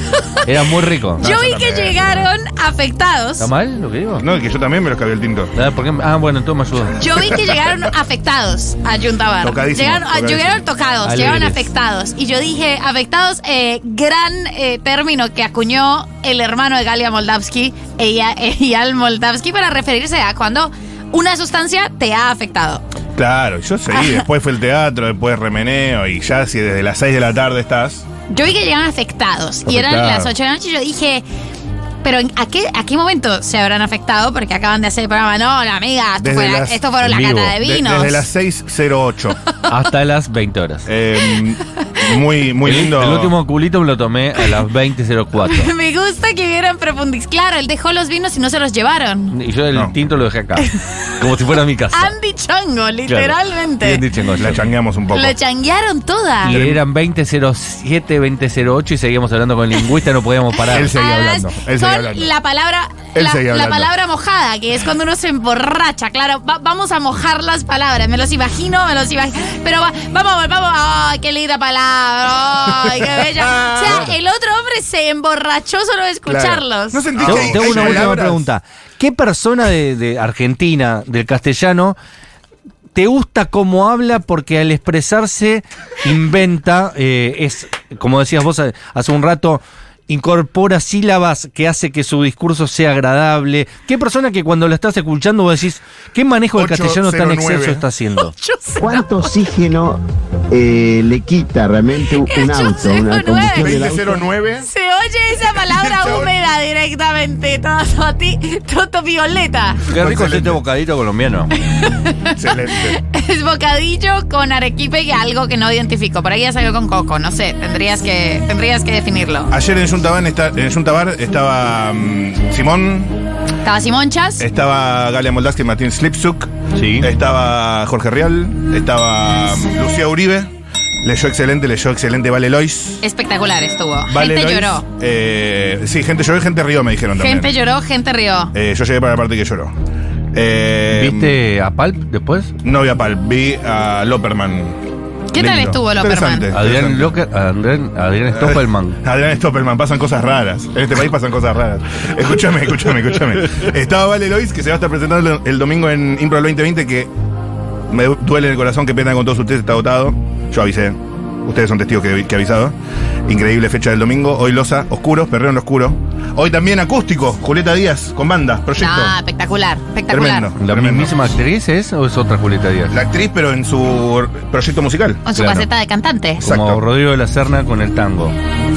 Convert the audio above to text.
Era muy rico. Yo yo vi que también. llegaron afectados. ¿Está mal lo que digo? No, que yo también me lo cabía el tinto. Ah, ¿por qué? Ah, bueno, entonces me ayudó. Yo vi que llegaron afectados a Yuntabar. Tocadísimos, Llegaron, ah, tocadísimos. llegaron tocados, Alegres. llegaron afectados. Y yo dije, afectados, eh, gran eh, término que acuñó el hermano de Galia Moldavsky, ella, Eyal Moldavsky, para referirse a cuando una sustancia te ha afectado. Claro, yo seguí. Después fue el teatro, después remeneo y ya si desde las 6 de la tarde estás. Yo vi que llegaron afectados. Y eran Afectados. las 8 de la noche y yo dije... Pero en- ¿a qué, ¿a qué momento se habrán afectado? Porque acaban de hacer el programa. No, la amiga, esto Desde fue la- las- esto en fueron la vivo. cata de De- vinos. desde las 6.08. Hasta las 20 horas. Eh, muy, muy El- lindo. El, último culito me lo tomé a las 20.04. Me gusta que vieran profundis. Claro, él dejó los vinos y no se los llevaron. Y yo el No. tinto lo dejé acá. Como si fuera mi casa. Andy Chango, Claro. Bien Ah, literalmente. dicho, Goyo. La changueamos un poco. Lo changuearon toda. Y eran 20.07, 20.08 y seguíamos hablando con el lingüista, no podíamos parar. Él seguía Además, hablando. Él seguía con hablando. la palabra Él la, seguía la hablando. palabra mojada, que es cuando uno se emborracha, claro, va- vamos a mojar las palabras, me los imagino, me los imagino, pero va- vamos, vamos, ay, qué linda palabra, ay, qué bella. O sea, el otro hombre se emborrachó solo de Claro. escucharlos. No sentí Tengo, que hay- tengo hay una última palabras? pregunta. ¿Qué persona de, de Argentina, del castellano, te gusta cómo habla porque al expresarse inventa, eh, es, como decías vos ha- hace un rato, incorpora sílabas que hace que su discurso sea agradable? ¿Qué persona que cuando la estás escuchando vos decís, qué manejo del castellano tan 809? exceso está haciendo? Yo sé. ¿Cuánto oxígeno eh, le quita realmente un Yo auto? soy un Una combustión del auto? 20.09. Se oye esa palabra húmeda directamente, todo a ti, todo violeta. Qué rico es Excelente. este bocadito colombiano. Excelente. Es bocadillo con arequipe y algo que no identifico. Por ahí ya salió con coco, no sé, tendrías que, tendrías que definirlo. Ayer en Yuntabar, esta- en Yuntabar estaba mm, Simón, Estaba Simonchas, Eh. estaba Galia Moldavsky y Martín Slipsuk, Sí. estaba Jorge Rial, estaba mm, Lucía Uribe, leyó excelente, leyó excelente Vale Lois. espectacular estuvo. Vale gente Lois, lloró. eh, sí, gente lloró y gente rió, me dijeron también. Gente lloró, gente rió. Eh, yo llegué para la parte que lloró. Eh, ¿Viste a Palp después? No vi a Pal, vi a Loperman. ¿Qué tal Lindo. estuvo Loperman? Interesante. Adrián Locker, Adrián, Adrián Eh. Stoppelman. Adrián Stoppelman, pasan cosas raras. En este país pasan cosas raras. Escúchame, escúchame, escúchame. Estaba Vale Lois, que se va a estar presentando el domingo en Impro del 2020, que me duele en el corazón, que pena con todos ustedes, está agotado. Yo avisé. Ustedes son testigos que, que he avisado. Increíble fecha del domingo. Hoy Loza, oscuro, perreo en lo oscuro. Hoy también acústico, Julieta Díaz, con banda, proyecto. Ah, espectacular, espectacular. Tremendo. ¿La mismísima actriz es o es otra Julieta Díaz? La actriz, pero en su proyecto musical. Con su Claro. faceta de cantante. Como Exacto. Rodrigo de la Serna con el tango.